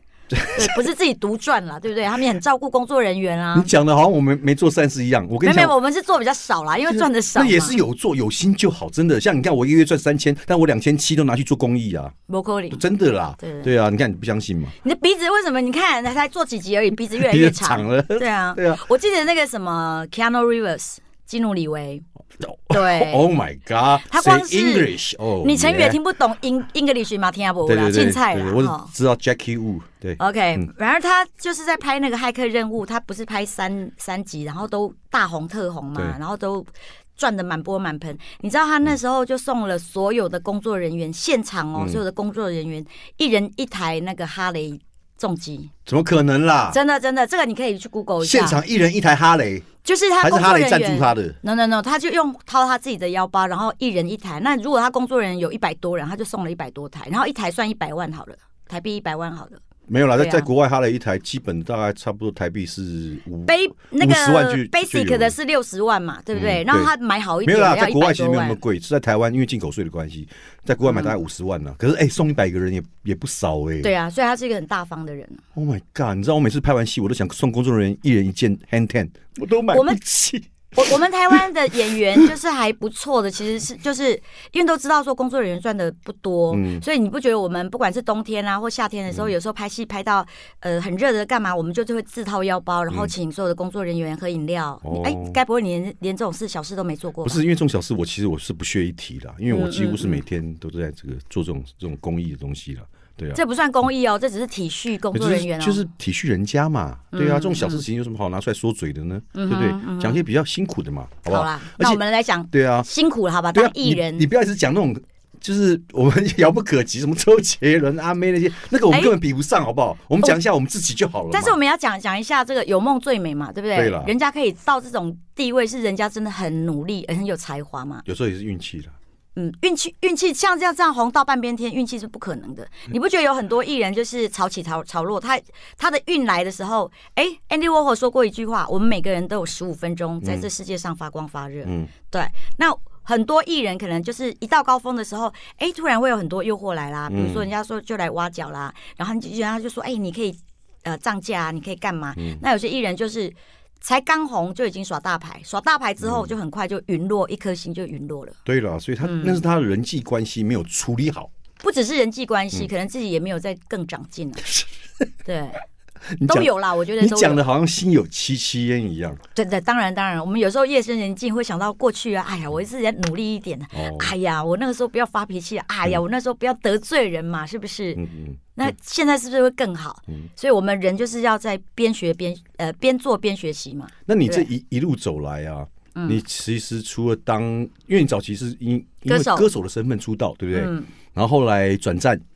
对，不是自己独赚啦，对 不对？啊他们也很照顾工作人员啊你。讲的好像我们没做善事一样，我跟没有你没讲有，，我们是做比较少啦，因为赚的少那嘛。也是有做有心就好，真的。像你看，我一个月赚三千，但我两千七都拿去做公益啊，不可能真的啦。对对啊，你看你不相信吗？你的鼻子为什么？你看才才做几集而已，鼻子越来越你长。的了。对啊，对啊我记得那个什么 Keanu Reeves 基努里维，对 Oh my god！他光 say 是 English 哦，你成语也 yeah 听不懂英 English 吗？听不对啦，对对，青菜对啦对我嗯哈啊只。知道 Jackie Wu，对， OK，、然而他就是在拍那个骇客任务，他不是拍三三集，然后都大红特红对嘛，然后都赚的满钵满盆。你知道他那时候就送了所有的工作人员，现场哦，嗯所有的工作人员一人一台那个哈雷重机，怎么可能啦？真的真的，这个你可以去 Google 一下。啊现场一人一台哈雷，就是他还是工哈作雷人赞员助他的？ No No No，他就用掏他自己的腰包，然后一人一台。那如果他工作人员有一百多人，他就送了一百多台，然后一台算一百万好了，台币一百万好了。没有啦，在对啊在国外哈雷一台基本大概差不多台币是五。 Ba 那个50万就就 basic 有的是六十万嘛，对不对？嗯然后他买好一没点有啦，的要在一国外百其实多没有那么万。贵，是在台湾因为进口税的关系，在国外买大概五十万呢。可是哎，送一百个人也也不少哎。嗯对啊，所以他是一个很大方的人。啊 Oh my god！你知道我每次拍完戏，我都想送工作人员一人一件 hand tan，我都买我不们起。我我们台湾的演员 就是还不错的，其实是就是因为都知道说工作人员赚的不多，嗯所以你不觉得我们不管是冬天啊或夏天的时候，有时候拍戏拍到呃很热的干嘛，我们就是会自掏腰包，然后请所有的工作人员喝饮料。嗯哦哎、该不会你连连这种事小事都没做过不吧？是因为这种小事，我其实我是不屑一提啦，因为我嗯几乎是嗯每天都在这个做这种这种公益的东西啦。对啊，这不算公益哦，这只是体恤工作人员哦。就是就是体恤人家嘛，对嗯啊，这种小事情有什么好拿出来说嘴的呢？对不对？讲一些比较辛苦的嘛，好不好好？啦，而那我且们来讲对啊，辛苦了，好吧？对啊当，艺你人你不要一直讲那种。就是我们遥不可及，什么周杰伦、阿妹那些，那个我们哎根本比不上，好不好？我们讲一下我们自己就好了嘛。但是我们要讲讲一下这个有梦最美嘛，对不对？对啦人家可以到这种地位，是人家真的很努力，很有才华嘛。有时候也是运气啦。嗯，运气运气像这样这样红到半边天，运气是不可能的。你不觉得有很多艺人就是潮起潮潮落，他他的运来的时候，哎、a n d y Warhol 说过一句话：我们每个人都有十五分钟在这世界上发光发热。嗯，对，那很多艺人可能就是一到高峰的时候，哎、突然会有很多诱惑来啦，比如说人家说就来挖角啦，然后你就人家就说，哎、你可以呃涨价啊，你可以干嘛？那有些艺人就是。才刚红就已经耍大牌，耍大牌之后就很快就陨落，一颗星就陨落了。对了，所以他嗯那是他的人际关系没有处理好。不只是人际关嗯系，可能自己也没有在更长进 了。对，你都讲有啦，我觉得你都讲有。的好像心有戚戚焉一样。对对，当然当然，我们有时候夜深人静会想到过去啊，哎呀，我一直在努力一点啊哦，哎呀，我那个时候不要发脾气啊，哎呀，我那时候不要得罪人嘛，是不是？嗯嗯，那现在是不是会更好？所以我们人就是要在边学边呃边做边学习嘛。那你这对嗯一一路走来啊，你其实除了当，因为你早期是因因为歌手嗯歌手的身份出道，对不对？然后后来转战